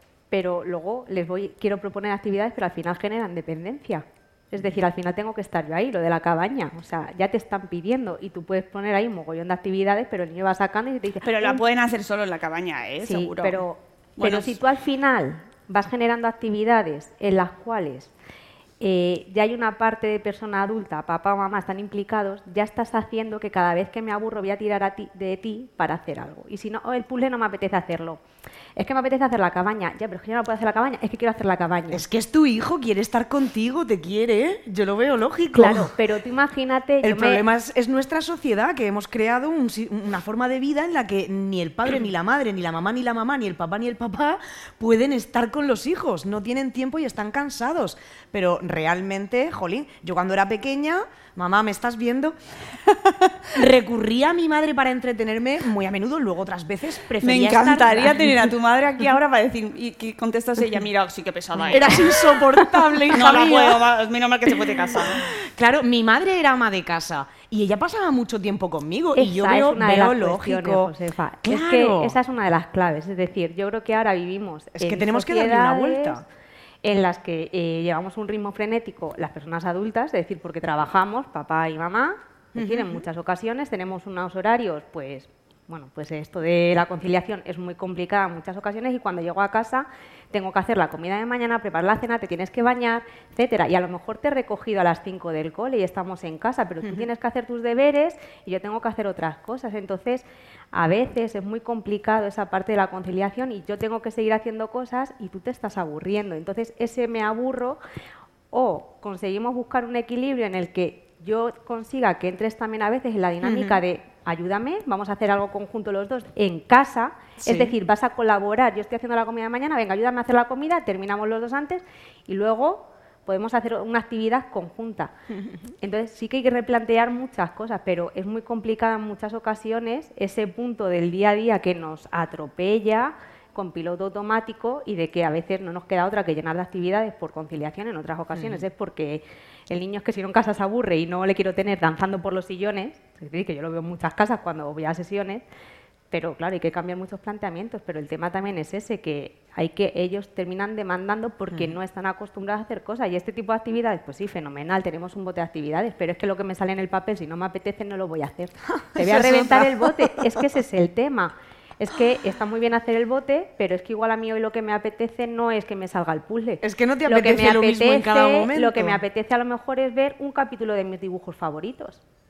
pero luego les voy, quiero proponer actividades, pero al final generan dependencia. Es decir, al final tengo que estar yo ahí, lo de la cabaña. O sea, ya te están pidiendo y tú puedes poner ahí un mogollón de actividades, pero el niño va sacando y te dice... Pero la "Mm, pueden hacer solo en la cabaña, ¿eh? Sí, Seguro. pero, Bueno, pero si tú al final vas generando actividades en las cuales eh, ya hay una parte de persona adulta, papá o mamá están implicados, ya estás haciendo que cada vez que me aburro voy a tirar a ti- de ti para hacer algo. Y si no, "Oh, el puzzle no me apetece hacerlo. Es que me apetece hacer la cabaña. Ya, pero es que yo no puedo hacer la cabaña. Es que quiero hacer la cabaña. Es que es tu hijo, quiere estar contigo, te quiere, ¿eh? Yo lo veo lógico. Claro, pero tú imagínate... El yo me- problema es, es nuestra sociedad, que hemos creado un una forma de vida en la que ni el padre, ni la madre, ni la mamá, ni la mamá, ni el papá, ni el papá pueden estar con los hijos. No tienen tiempo y están cansados. Pero realmente, jolín, yo cuando era pequeña, mamá, ¿me estás viendo? Recurría a mi madre para entretenerme muy a menudo, luego otras veces Me prefería estar- encantaría tener a tu madre aquí ahora para decir, y que contestas ella, mira, sí que pesada era. Eras insoportable, hija No la puedo, menos mal que se puede casar. Claro, mi madre era ama de casa y ella pasaba mucho tiempo conmigo y yo Esa veo, es una de veo las cuestiones, lógico. Josefa. Claro. Es que esa es una de las claves. Es decir, yo creo que ahora vivimos. Es que en tenemos que darle una sociedades vuelta. En las que eh, llevamos un ritmo frenético las personas adultas, es decir, porque trabajamos, papá y mamá, es decir, en muchas ocasiones tenemos unos horarios, pues, bueno, pues esto de la conciliación es muy complicada en muchas ocasiones y cuando llego a casa tengo que hacer la comida de mañana, preparar la cena, te tienes que bañar, etcétera. Y a lo mejor te he recogido a las 5 del cole y estamos en casa, pero tú tienes que hacer tus deberes y yo tengo que hacer otras cosas. Entonces, a veces es muy complicado esa parte de la conciliación y yo tengo que seguir haciendo cosas y tú te estás aburriendo. Entonces, ese me aburro o conseguimos buscar un equilibrio en el que yo consiga que entres también a veces en la dinámica de ayúdame, vamos a hacer algo conjunto los dos en casa, Sí. es decir, vas a colaborar, yo estoy haciendo la comida mañana, venga, ayúdame a hacer la comida, terminamos los dos antes y luego podemos hacer una actividad conjunta. Entonces sí que hay que replantear muchas cosas, pero es muy complicado en muchas ocasiones ese punto del día a día que nos atropella con piloto automático y de que a veces no nos queda otra que llenar de actividades por conciliación, en otras ocasiones es porque el niño es que si no en casa se aburre y no le quiero tener danzando por los sillones, es decir, que yo lo veo en muchas casas cuando voy a sesiones, pero claro, hay que cambiar muchos planteamientos, pero el tema también es ese, que hay que ellos terminan demandando porque no están acostumbrados a hacer cosas. Y este tipo de actividades, pues sí, fenomenal, tenemos un bote de actividades, pero es que lo que me sale en el papel, si no me apetece, no lo voy a hacer. Te voy a reventar el bote, es que ese es el tema. Es que está muy bien hacer el bote, pero es que igual a mí hoy lo que me apetece no es que me salga el puzzle. Es que no te Lo que apetece me lo mismo en cada apetece- momento. Lo que me apetece a lo mejor es ver un capítulo de mis dibujos favoritos.